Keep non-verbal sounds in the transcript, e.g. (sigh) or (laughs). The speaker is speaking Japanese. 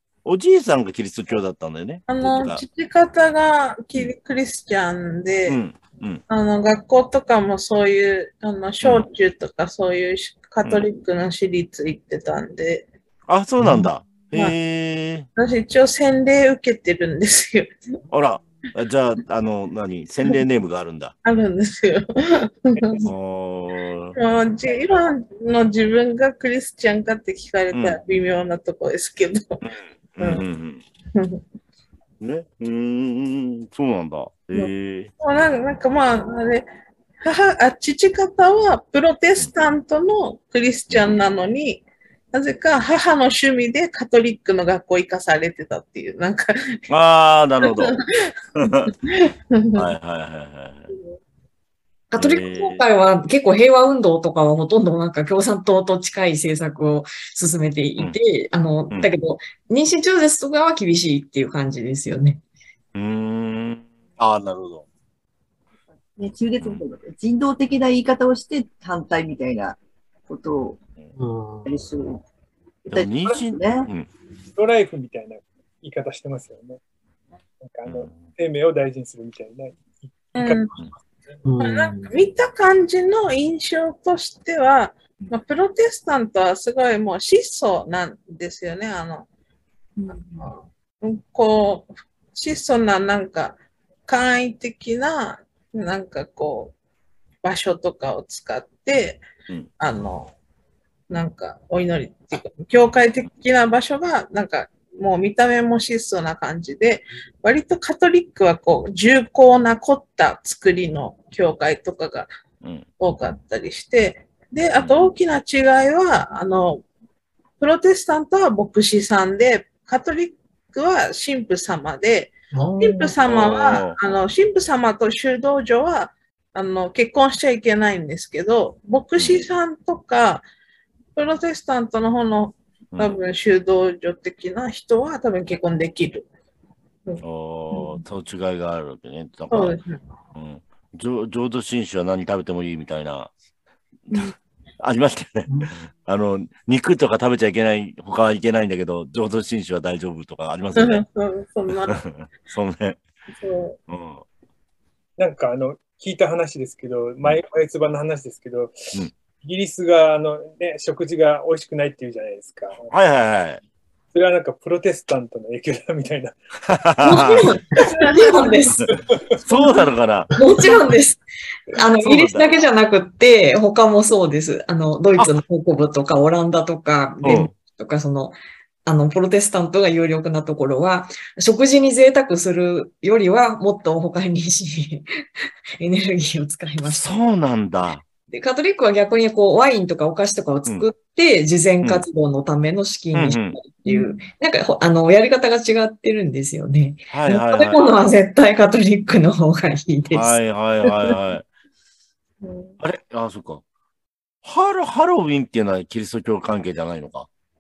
おじいさんがキリスト教だったんだよね。あ僕のが父方がキリクリスチャンで、うん、うん、あの学校とかもそういうあの小中とかそういうしカトリックの私立行ってたんで、あ、そうなんだ。うんへえ、私一応洗礼受けてるんですよ。 (laughs) あら、あじゃあ、あの、何、洗礼ネームがあるんだ。あるんですよ。おーもうじ今の自分がクリスチャンかって聞かれたら微妙なとこですけど。うん、うん、うん。ね、うーん、そうなんだ。へえ、もうなんかなんかまあ、あれ、母、あ、父方はプロテスタントのクリスチャンなのに、なぜか母の趣味でカトリックの学校行かされてたっていう、なんか、ああ、なるほど。はいはいはいはい。カトリック教会は結構平和運動とかはほとんどなんか共産党と近い政策を進めていて、あのうん、だけど、妊娠中絶とかは厳しいっていう感じですよね。うーん。ああ、なるほど。ね、中絶みたいな人道的な言い方をして反対みたいなことをうんやりそう。でも妊娠ね。うん。ストライフみたいな言い方してますよね。なんかあの、生命を大事にするみたいな。うん、うんなんか見た感じの印象としては、まあ、プロテスタントはすごいもう質素なんですよね、あの、うんこう、質素ななんか簡易的ななんかこう場所とかを使って、うんあの、なんかお祈りっていうか、教会的な場所がなんかもう見た目も質素な感じで、割とカトリックはこう重厚な凝った作りの教会とかがうん。多かったりして、で、あと大きな違いは、あの、プロテスタントは牧師さんで、カトリックは神父様で、神父様は、あの、神父様と修道女は、あの、結婚しちゃいけないんですけど、牧師さんとか、プロテスタントの方のうん多分修道女的な人は多分結婚できる。おー、そう違いがあるわけね。だかそうら、ですね。うん。浄浄土真宗は何食べてもいいみたいな。ありましたよね。あの、肉とか食べちゃいけない、他はいけないんだけど、浄土真宗は大丈夫とかありますよね。 (laughs) そうそんな、そのね。そう。うん。なんかあの、聞いた話ですけど、前、前つばの話ですけんど、イギリスがあの、ね、食事が美味しくないっていうじゃないですか。はいはいはい。それはなんかプロテスタントの影響だみたいな。もちろんです。 (laughs) そうなのか (laughs) なもちろんです。あの、イそうなんだギリスだけじゃなくって、他もそうです。あの、ドイツの北部とか、オランダとか、うデンマーんクとか、その、あの、プロテスタントが有力なところは、食事に贅沢するよりは、もっと他に (laughs) しエネルギーを使いました。そうなんだ。で、カトリックは逆にこう、ワインとかお菓子とかを作って、慈善活動のための資金にしたりっていう、うんうんなんかほ、あの、やり方が違ってるんですよね。はいはい食べは物は絶対カトリックの方がいいでい。す。はいはいはいはい。うんあれあ、そっか。ハロ、ハロウィンっていうのはキリスト教関係じゃないのか。